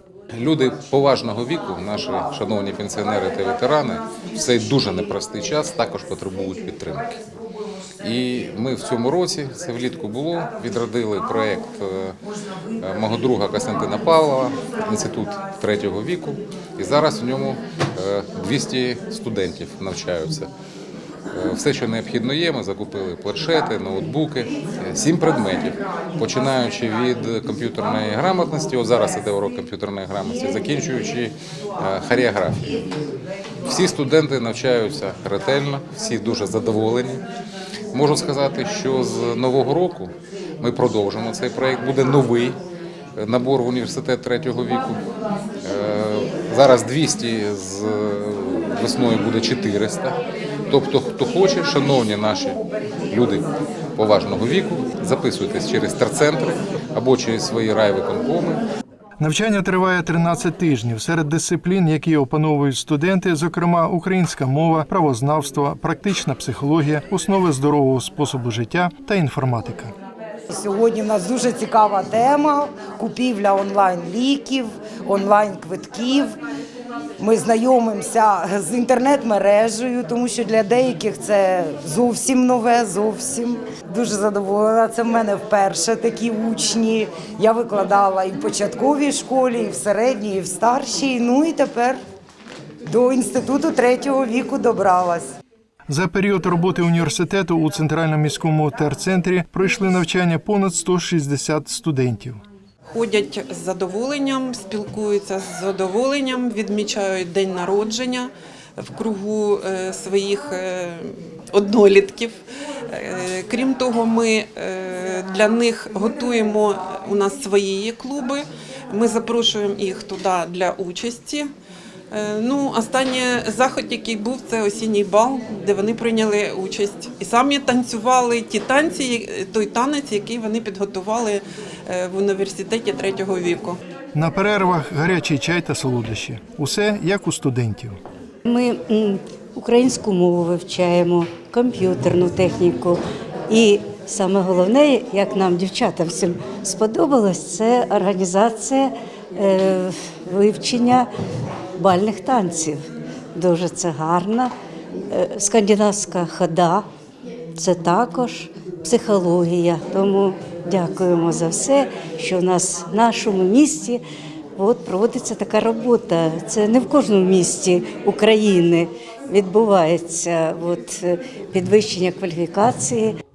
Люди поважного віку, наші шановні пенсіонери та ветерани, в цей дуже непростий час також потребують підтримки. І ми в цьому році, це влітку було, відродили проєкт е, мого друга Костянтина Павлова, інститут третього віку. І зараз в ньому е, 200 студентів навчаються. Е, Все, що необхідно є, ми закупили планшети, ноутбуки, е, сім предметів, починаючи від комп'ютерної грамотності, от зараз іде урок комп'ютерної грамотності, закінчуючи е, хореографією. Всі студенти навчаються ретельно, всі дуже задоволені. Можу сказати, що з нового року ми продовжимо цей проєкт. Буде новий набор в університет третього віку. Зараз 200, з весною буде 400. Тобто, хто хоче, шановні наші люди поважного віку, записуйтесь через терцентри або через свої райвиконкоми. Навчання триває 13 тижнів. Серед дисциплін, які опановують студенти, зокрема українська мова, правознавство, практична психологія, основи здорового способу життя та інформатика. Сьогодні в нас дуже цікава тема купівля онлайн ліків, онлайн квитків. Ми знайомимося з інтернет-мережею, тому що для деяких це зовсім нове, зовсім дуже задоволена. Це в мене вперше такі учні. Я викладала і в початковій школі, і в середній, і в старшій. Ну і тепер до інституту третього віку добралась. За період роботи університету у центральному міському терцентрі пройшли навчання понад 160 студентів. Ходять з задоволенням, спілкуються з задоволенням, відмічають день народження в кругу е, своїх е, однолітків. Е, Крім того, ми для них готуємо у нас свої клуби. Ми запрошуємо їх туди для участі. Е, Ну, останній заход, який був, це осінній бал, де вони прийняли участь і самі танцювали ті танці, той танець, який вони підготували е, в університеті третього віку. На перервах гарячий чай та солодощі. Усе як у студентів. Ми українську мову вивчаємо, комп'ютерну техніку. І саме головне, як нам, дівчатам, всім сподобалось, це організація е, вивчення бальних танців. Дуже це гарно. Е, скандинавська хода це також психологія. Тому дякуємо за все, що в нас в нашому місті от, проводиться така робота. Це не в кожному місті України відбувається от, е, підвищення кваліфікації.